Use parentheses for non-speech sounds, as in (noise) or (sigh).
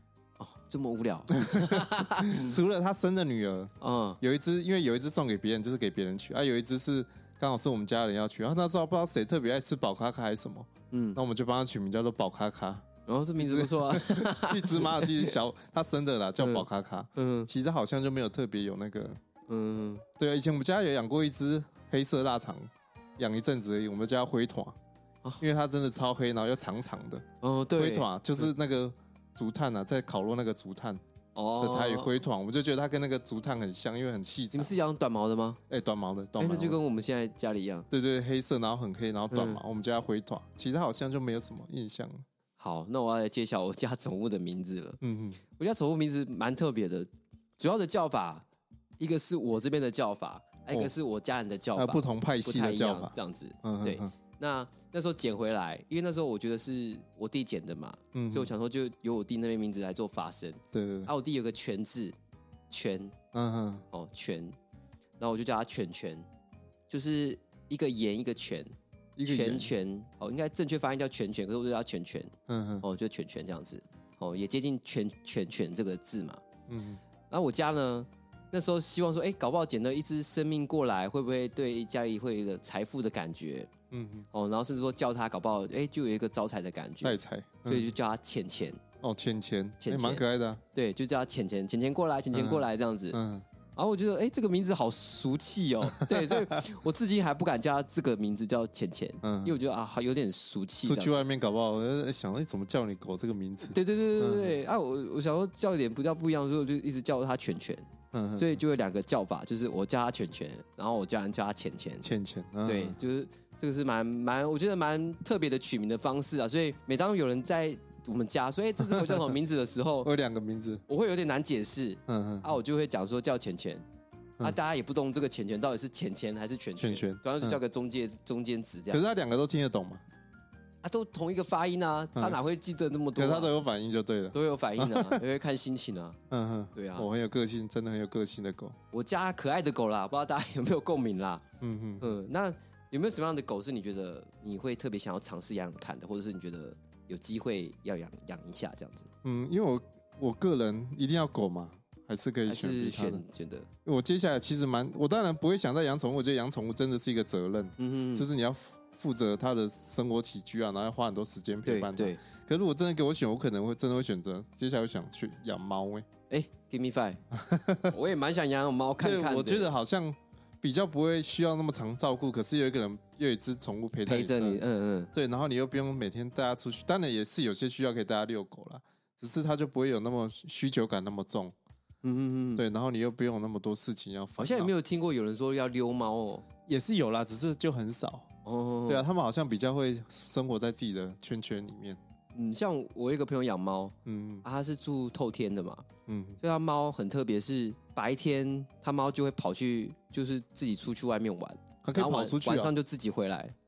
哦，这么无 (laughs) 聊，除了他生的女儿，嗯，有一只，因为有一只送给别人，就是给别人取啊，有一只是刚好是我们家人要取，然后那时候不知道谁特别爱吃宝咖咖还是什么，嗯那，我们就帮他取名叫做宝咖 (laughs) 咖，然后这名字 (laughs) 不错啊，一只马尔济斯小他生的啦，叫宝咖咖。嗯其实好像就没有特别有那个，嗯，对啊，以前我们家有养过一只黑色腊肠，养一阵子而已，我们叫它灰团哦，因为它真的超黑，然后又长长的。哦，对，灰团就是那个竹炭啊，在烤肉那个竹炭的哦，台语灰团，我就觉得它跟那个竹炭很像，因为很细你长们。是养短毛的吗？哎、短毛的，短哎，毛那的就跟我们现在家里一样。对对，黑色，然后很黑，然后短嗯毛，我们叫它灰团。其他好像就没有什么印象了。好，那我要来揭晓我家宠物的名字了。嗯嗯，我家宠物名字蛮特别的，主要的叫法，一个是我这边的叫法，啊一哦个是我家人的叫还法，有不同派不系太的一叫样法。这样子。嗯嗯对那那时候捡回来，因为那时候我觉得是我弟捡的嘛，嗯所以我想说就由我弟那边名字来做发声。对对对，啊，我弟有个全字，全嗯嗯哦全，然后我就叫他全全，就是一个言一个全，一个全圆全哦，应该正确发音叫全全，可是我就叫他全全嗯嗯哦，就全全这样子哦，也接近全全全这个字嘛。嗯然后我家呢，那时候希望说，哎，搞不好捡到一只生命过来，会不会对家里会有一个财富的感觉？嗯嗯，哦，然后甚至说叫他，搞不好哎、诶就有一个招财的感觉代，财，嗯所以就叫他浅浅，哦，浅浅，也浅蛮浅可爱的啊。对，就叫他浅浅，浅浅过来，浅浅过来这样子。嗯，然后我觉得哎、诶这个名字好俗气哦，(laughs) 对，所以我至今还不敢叫他这个名字叫浅浅，嗯因为我觉得啊，好有点俗气出这样去子。外面搞不好，我就在想，哎，怎么叫你狗这个名字？对对对对对嗯对、啊！我我想说叫一点不叫不一样，所以我就一直叫他犬犬，嗯，所以以就有两个叫法，就是我叫他犬犬，然后我家人叫他浅浅，浅浅，嗯对，就是这个是蛮蛮，我觉得蛮特别的取名的方式啊。所以每当有人在我们家说“哎、这只狗叫什么名字”的时候 (laughs) 我，有两个名字，我会有点难解释嗯嗯，啊，我就会讲说叫浅浅啊，嗯大家也不懂这个浅浅到底是浅浅还是犬犬犬主要就叫个中介中间值这可是样他两个都听得懂嘛？啊，都同一个发音啊，嗯他哪会记得那么可多啊、是他都有反应就对了。都会有反应 (laughs) 啊，也会看心情啊。嗯哼，对啊我很有个性，真的很有个性的狗。我家可爱的狗啦，不知道大家有没有共鸣啦？嗯哼，嗯，那有没有什么样的狗是你觉得你会特别想要尝试养养看的，或者是你觉得有机会要养养一下这样子？嗯，因为我我个人一定要狗嘛，还是可以还选是其他的选选的？我接下来其实蛮，我当然不会想再养宠物，我觉得养宠物真的是一个责任，嗯就是是你要负负责它的生活起居啊，然后要花很多时间陪对伴它。对。可如果真的给我选，我可能会真的会选择接下来我想去养猫哎、哎、g i v e me five，(laughs) 我也蛮想养养猫看看对，的。我觉得好像比较不会需要那么常照顾，可是有一个人又有一只宠物陪在陪你着身你，嗯嗯，对，然后你又不用每天带它出去，当然也是有些需要可以带它遛狗啦，只是它就不会有那么需求感那么重，嗯嗯嗯，对，然后你又不用有那么多事情要烦恼，好像也没有听过有人说要溜猫哦。也是有啦，只是就很少。哦，对啊，，他们好像比较会生活在自己的圈圈里面。嗯，像我有一个朋友养猫嗯啊，他是住透天的嘛，嗯，所以他猫很特别，是白天他猫就会跑去，就是自己出去外面玩，它可以然后跑晚出去晚啊上，就自己回来，